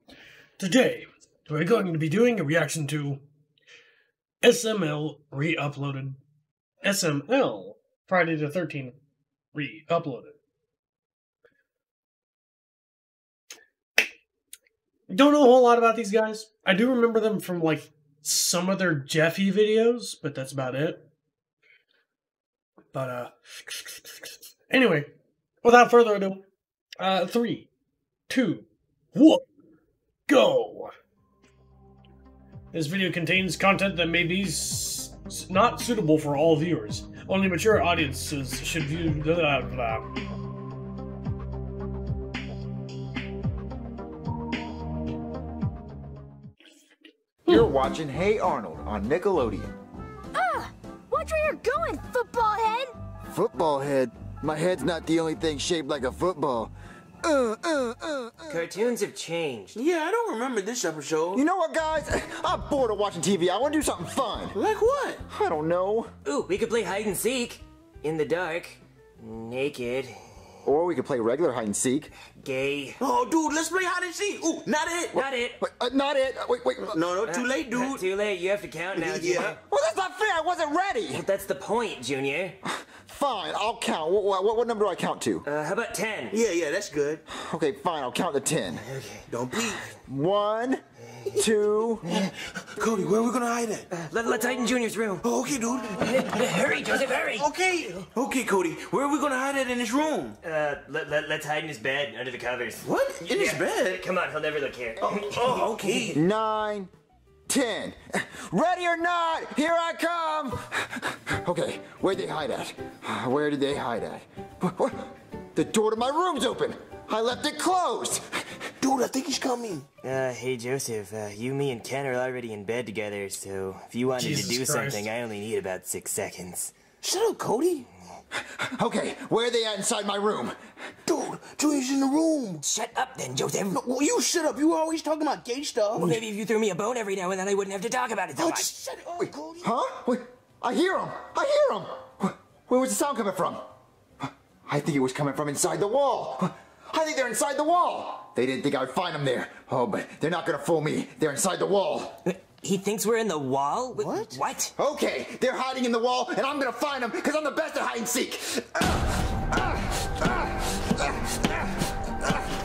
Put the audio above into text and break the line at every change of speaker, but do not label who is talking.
Today, we're going to be doing a reaction to SML re-uploaded. SML Friday the 13th re-uploaded. Don't know a whole lot about these guys. I do remember them from like some of their Jeffy videos, but that's about it. But uh anyway, without further ado, uh three, two, one, go. This video contains content that may be s- s- not suitable for all viewers. Only mature audiences should view. Blah, blah, blah.
You're watching Hey Arnold on Nickelodeon.
Ah! Watch where you're going, football head!
Football head? My head's not the only thing shaped like a football. Uh, uh, uh.
Cartoons have changed.
Yeah, I don't remember this episode.
You know what, guys? I'm bored of watching TV. I want to do something fun.
like what?
I don't know.
Ooh, we could play hide and seek. In the dark. Naked.
Or we could play regular hide and seek.
Gay.
Oh, dude, let's play hide and seek. Ooh, not it.
Not it.
Wait, uh, not it. Uh, Wait, wait.
No, no, too late,
Uh,
dude.
Too late. You have to count now, Junior.
Yeah.
Well, that's not fair. I wasn't ready.
But that's the point, Junior.
Fine, I'll count. What, what, what number do I count to?
Uh, how about ten?
Yeah, yeah, that's good.
Okay, fine. I'll count to ten. Okay.
Don't peek.
One, two.
Cody, where are we gonna hide at?
Let, let's hide in Junior's room.
Oh, okay, dude.
hurry, Joseph, hurry.
Okay. Okay, Cody, where are we gonna hide at in his room?
Uh, let, let, let's hide in his bed under the covers.
What? In his bed?
Come on, he'll never look here.
Oh, okay.
nine, ten. Ready or not, here I come. Okay, where'd they hide at? Where did they hide at? What- what? The door to my room's open. I left it closed.
Dude, I think he's coming.
Uh, hey, Joseph. Uh, you, me, and Ken are already in bed together, so if you wanted
Jesus
to do
Christ.
something, I only need about six seconds.
Shut up, Cody.
Okay, where are they at inside my room?
Dude, Joey's in the room.
Shut up then, Joseph.
No, well, you shut up. You were always talking about gay stuff.
Well, Maybe if you threw me a bone every now and then, I wouldn't have to talk about it so
Oh,
much.
just shut up, Cody.
Huh? Wait, I hear him. I hear him. Where was the sound coming from? I think it was coming from inside the wall. I think they're inside the wall. They didn't think I'd find them there. Oh, but they're not gonna fool me. They're inside the wall.
He thinks we're in the wall?
What?
What?
Okay, they're hiding in the wall, and I'm gonna find them because I'm the best at hide and seek.